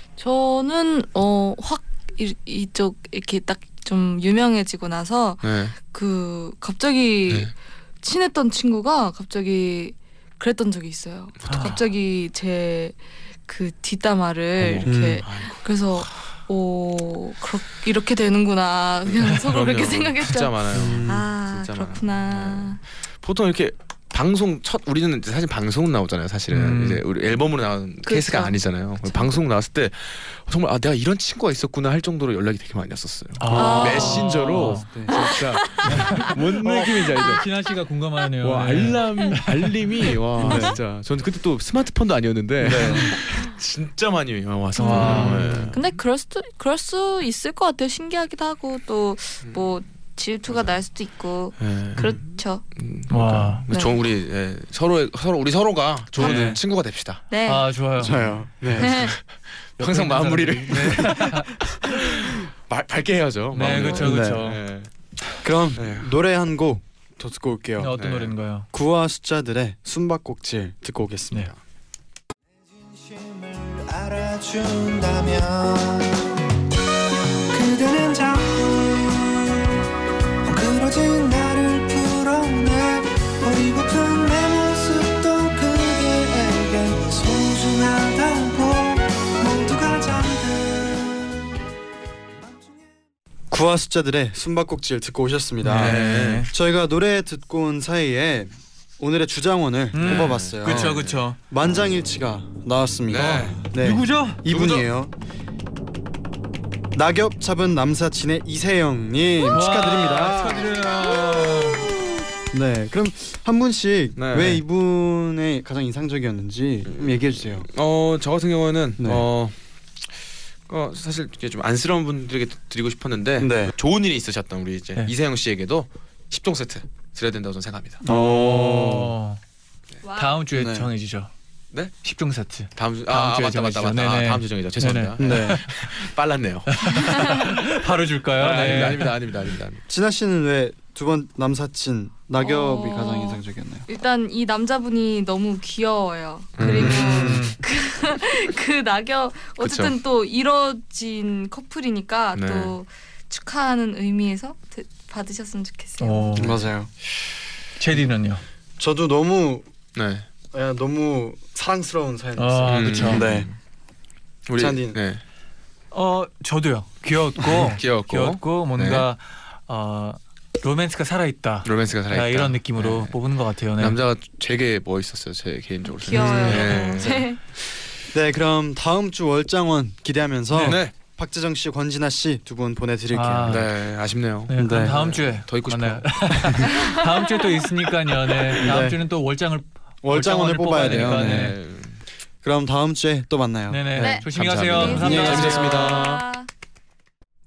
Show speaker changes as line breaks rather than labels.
저는 어확 이쪽 이렇게 딱 좀 유명해지고 나서
네.
그 갑자기
네.
친했던 친구가 갑자기 그랬던 적이 있어요.
아.
갑자기 제 그 뒷담화를
어머. 음.
이렇게
아이고,
그래서 오 그렇 이렇게 되는구나 그냥 속으로 그렇게
그럼요. 진짜
생각했죠. 아
많아요. 음, 진짜 많아요. 네.
그렇구나.
보통 이렇게 방송 첫 우리는 이제 사실 방송 나오잖아요. 사실은
음.
이제 우리 앨범으로 나온
그렇죠.
케이스가 아니잖아요.
그렇죠.
방송 나왔을 때 정말 아 내가 이런 친구가 있었구나 할 정도로 연락이 되게 많이 왔었어요.
아.
메신저로 진짜 뭔 느낌인지 알죠?
진아 씨가 공감하네요.
와
네.
알람 알림이 와 네, 진짜 저는 그때 또 스마트폰도 아니었는데 진짜 많이 와서 네.
와.
근데 그럴 수도 그럴 수 있을 것 같아요. 신기하기도 하고 또
음.
뭐 질투가 날 수도 있고
네.
그렇죠.
음,
네.
와.
저 우리 예, 서로 서로 우리 서로가 좋은
네.
친구가 됩시다.
네.
아 좋아요.
저요. 네.
네.
항상
있는
마무리를 말- 밝게 해야죠.
네,
마무리를.
그렇죠, 그렇죠.
네.
그럼
네.
노래 한 곡 더 듣고
네,
올게요.
어떤
네.
노래인가요?
구와 숫자들의 숨바꼭질 듣고 오겠습니다.
진심을 알아준다면 그대는 자꾸 헝클어진 나를 풀어내 버리고 픈내 모습도 그대에게 소중하다고 모두가 잠든 밤중에
구와 숫자들의 숨바꼭질 듣고 오셨습니다.
아,
네.
저희가 노래 듣고 온 사이에 오늘의 주장원을
음.
네.
뽑아봤어요.
그렇죠, 그렇죠.
만장일치가 나왔습니다. 네.
누구죠?
음,
이분이에요. 낙엽 잡은 남사친의 이세영님
와,
축하드립니다.
축하드려요.
네, 그럼 한 분씩
네.
왜 이분의 가장 인상적이었는지 좀 얘기해 주세요.
어, 저 같은 경우는
네.
어, 어 사실 이게 좀 안쓰러운 분들에게 드리고 싶었는데
네.
좋은 일이 있으셨던 우리 이제
네.
이세영 씨에게도 10종 세트 드려야 된다고 저는 생각합니다.
오.
어,
와.
다음 주에
네.
정해지죠.
네?
10종 세트.
다음 주,
다음
아, 아
주에
맞다 맞다
정해지죠.
맞다. 아,
네네.
다음 주 정이죠. 죄송합니다.
네.
빨랐네요.
바로
아,
줄까요? 네.
아닙니다, 아닙니다, 아닙니다, 아닙니다. 아닙니다.
진아 씨는 왜 두 번 남사친 낙엽이
어.
가장 인상적이었나요?
일단 이 남자분이 너무 귀여워요.
음.
그리고 그 낙엽 어쨌든 또 이뤄진 커플이니까
네.
또 축하하는 의미에서 드- 받으셨으면 좋겠어요.
어,
맞아요.
제리는요.
저도 너무
네.
야, 너무 사랑스러운 사연이었어요.
아,
음.
그렇죠.
네.
우리
찬디는?
네.
어, 저도요. 귀엽고
귀엽고. 네.
귀엽고 뭔가 어, 로맨스가 살아있다.
로맨스가 살아있다.
나 이런 느낌으로
네.
뽑은 것 같아요. 네.
남자가 되게 멋있었어요. 제 개인적으로.
귀여워요.
네.
네.
네, 그럼 다음 주 월장원 기대하면서
네. 네.
박재정 씨, 권진아 씨 두 분 보내드릴게요.
아.
네. 아쉽네요.
네, 그럼
네.
다음 주에
더 있고
만나요. 다음 주에 또 있으니까요. 네. 다음
네.
주는 또 월장을
월장원을
월장원을
뽑아야
뽑아야
돼요.
되니까,
네.
네.
그럼 다음 주에 또 만나요.
네네
네.
조심히
감사합니다.
가세요. 감사합니다.
네,
재밌었습니다.